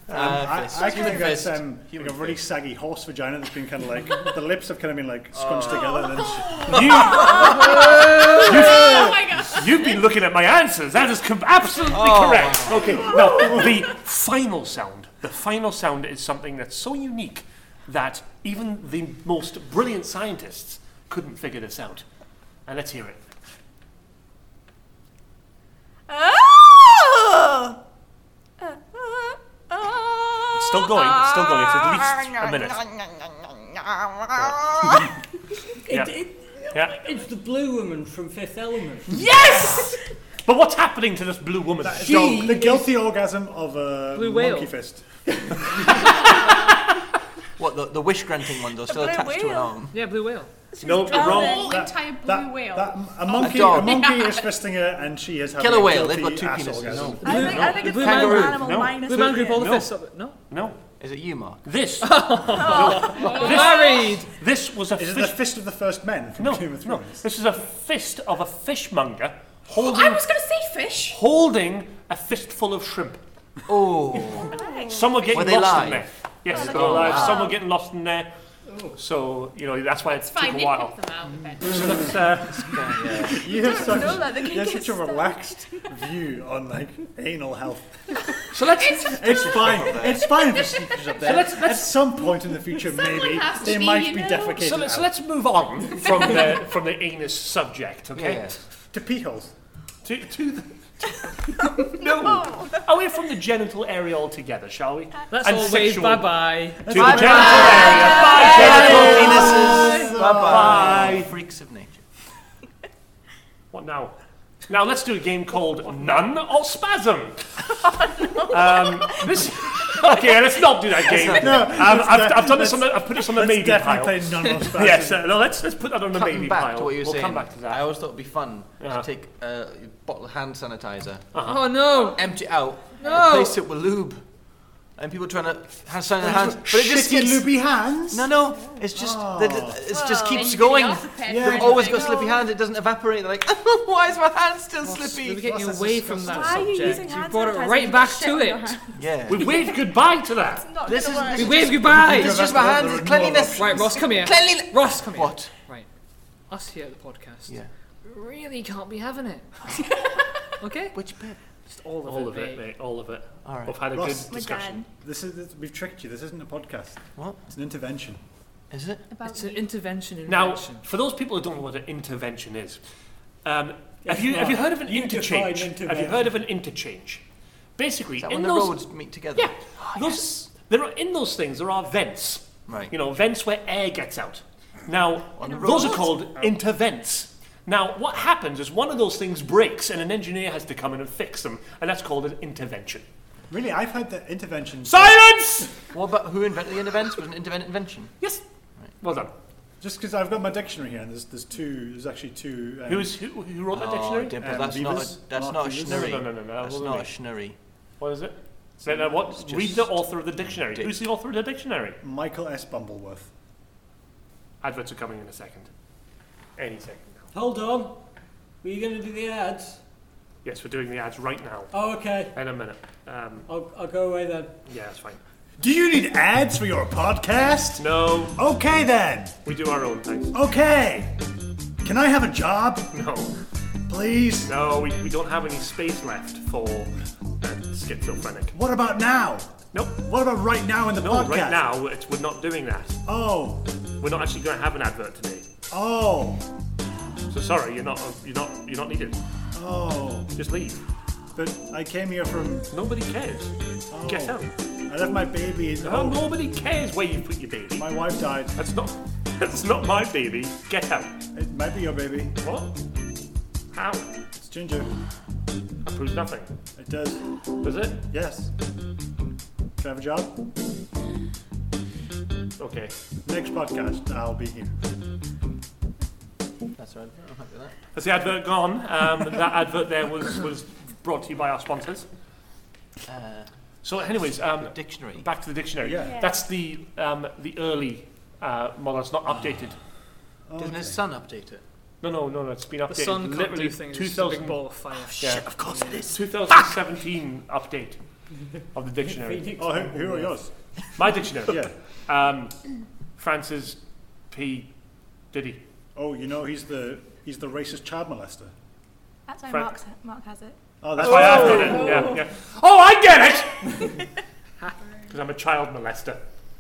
I, Uh, I fist. can think that's Fist. um, like a really saggy horse vagina that's been kind of like the lips have kind of been like scrunched together. And then it's- You, Oh my gosh. you've been looking at my answers. That is com- absolutely correct. Okay, now the final sound. The final sound is something that's so unique that even the most brilliant scientists couldn't figure this out. And let's hear it. Oh! uh, Still going. It's still going. It's at least a minute. Yeah. It, it, Yeah. it's the blue woman from Fifth Element. Yes! But what's happening to this blue woman? So, the guilty orgasm of a Blue whale. monkey fist. What the, the wish granting one though, still But I attached to an will. arm. Yeah, blue whale. no, The wrong. whole That- entire blue that- whale. that- a monkey, a, dog. monkey is fisting her, and she is having Killer a whale. They've guilty got two ass penises. orgasm. No. I think, I think The it's blue an kangaroo. animal No. minus Blue man one. group all the No. fists up. No. No. Is it you, Mark? This. Married. This was a Is it the fish. fist of the first men from No, Game of no. Thrones? This is a fist of a fishmonger I holding was going to say fish. holding a fistful of shrimp. Oh, Some are getting Were they lost live? in there. Yes, Oh, they're wow. alive. Some are getting lost in there. So you know that's why it It's took fine. a They while. picked them out of it. So that's, uh, You have such, know that, they can you have get such a stuck. relaxed view on like anal health. so let's It's fine. It's fine if it's sneakers up there. let's- At some point in the future, maybe has to they be, might you be know? defecated so, let's- so out. let's move on from the from the anus subject. Okay. yeah. to pee holes. To, to the, no. Away from the genital area altogether, shall we? That's And all wave. sexual. Bye bye. To the genital area. Genital Penises. Bye Bye. bye. Freaks of nature. What now? Now let's do a game called None or Spasm. um, this, okay, let's not do that game. Um, No, I've, I've done this. On the, I've put this on the Let's maybe pile. definitely play non Yes, uh, no, let's let's put that on the Cutting maybe back pile. to what you were we'll saying, come back to I that. always thought it'd be fun Yeah. Uh. to take a bottle of hand sanitizer, Oh no. empty it out, No. replace it with lube. and people trying to hand sign their hands, but it just Shitty keeps. loopy hands. No, no, it's just Oh. that it it's just Well, keeps and going. you're prepared Yeah. for They've always anything. got slippy hands. It doesn't evaporate. They're like, why is my hand still We're slippy? getting That's away from that disgusting. Why are you subject. using you hand brought it sanitizer? right You've back got to shit on your it. Yeah. We waved goodbye to that. It's not This gonna is- work. this We wave goodbye. It's just my There hand. are It's no cleanliness. options. Right, Ross, come here. Cleanliness. Ross, come here. What? Right. Us here at the podcast Yeah. really can't be having it. okay? Which bit? Just all of All it, of it, mate. mate. All of it. All right. We've had a Ross, good We're discussion. done. This is this, we've tricked you. This isn't a podcast. What It's an intervention. is it? About It's an intervention in Now, action. for those people who don't know what an intervention is, um, have It's you have you not. heard of an You define interchange? Have you intervention. heard of an interchange? Basically, Is that in when the those roads meet together? yeah, those, there are in those things there are vents. Ah, Right. You know, vents where air gets out. Now, On the those road. Oh. are called intervents. Now, what happens is one of those things breaks, and an engineer has to come in and fix them, and that's called an intervention. Really, I've had that intervention. Silence. What about who invented the invent? Was an invent invention? Yes. Well done. Just because I've got my dictionary here, and there's there's two. There's actually two. Um, Who's who, who wrote that Oh, dictionary? Dimple, Um, that's not a, Beavis? that's Mark not a Beavis? schnurry. No, no, no, no, that That's wasn't not a me. schnurry. What is it? No, no, what? It's Read just the author of the dictionary. dick. Who's the author of the dictionary? Michael S. Bumbleworth. Adverts are coming in a second. Any second now. Hold on. Were you going to do the ads? Yes, we're doing the ads right now. Oh, okay. In a minute. Um, I'll, I'll go away then. yeah, that's fine. Do you need ads for your podcast? No, Okay then. we do our own things. Okay. Can I have a job, No, please? no, we, we don't have any space left for uh, schizophrenic. What about now? Nope. What about right now in the No, podcast? right now it's, we're not doing that. Oh, We're not actually going to have an advert today. oh, So sorry, you're not you're not you're not needed. oh. Just leave. But I came here from. Nobody cares. Oh. Get out. I left my baby. In, No, oh, nobody cares where you put your baby. my wife died. That's not. That's not my baby. Get out. It might be your baby. What? How? It's Ginger. That proves nothing. It does. Does it? Yes. Can I have a job? Okay. Next podcast, I'll be here. That's right. I'm happy with that. Has the advert gone? Um, that advert there was was brought to you by our sponsors. Uh, So, anyways, um, Dictionary. back to the dictionary. Yeah. Yeah. That's the um, the early uh, model. It's not updated. Ah. Doesn't his son update it? No, no, no, no. It's been updated. The sun can't literally do things. It's just a 2000, big ball of fire. yeah, Of course it is. 2017 update of the dictionary. Phoenix Oh, who, who are yours? My dictionary. Yeah. Um, Francis P. Diddy. Oh, you know he's the he's the racist child molester. That's how Fran- Mark's, Mark has it. Oh, That's why I've got it. Yeah, yeah. Oh, I get it! Because I'm a child molester.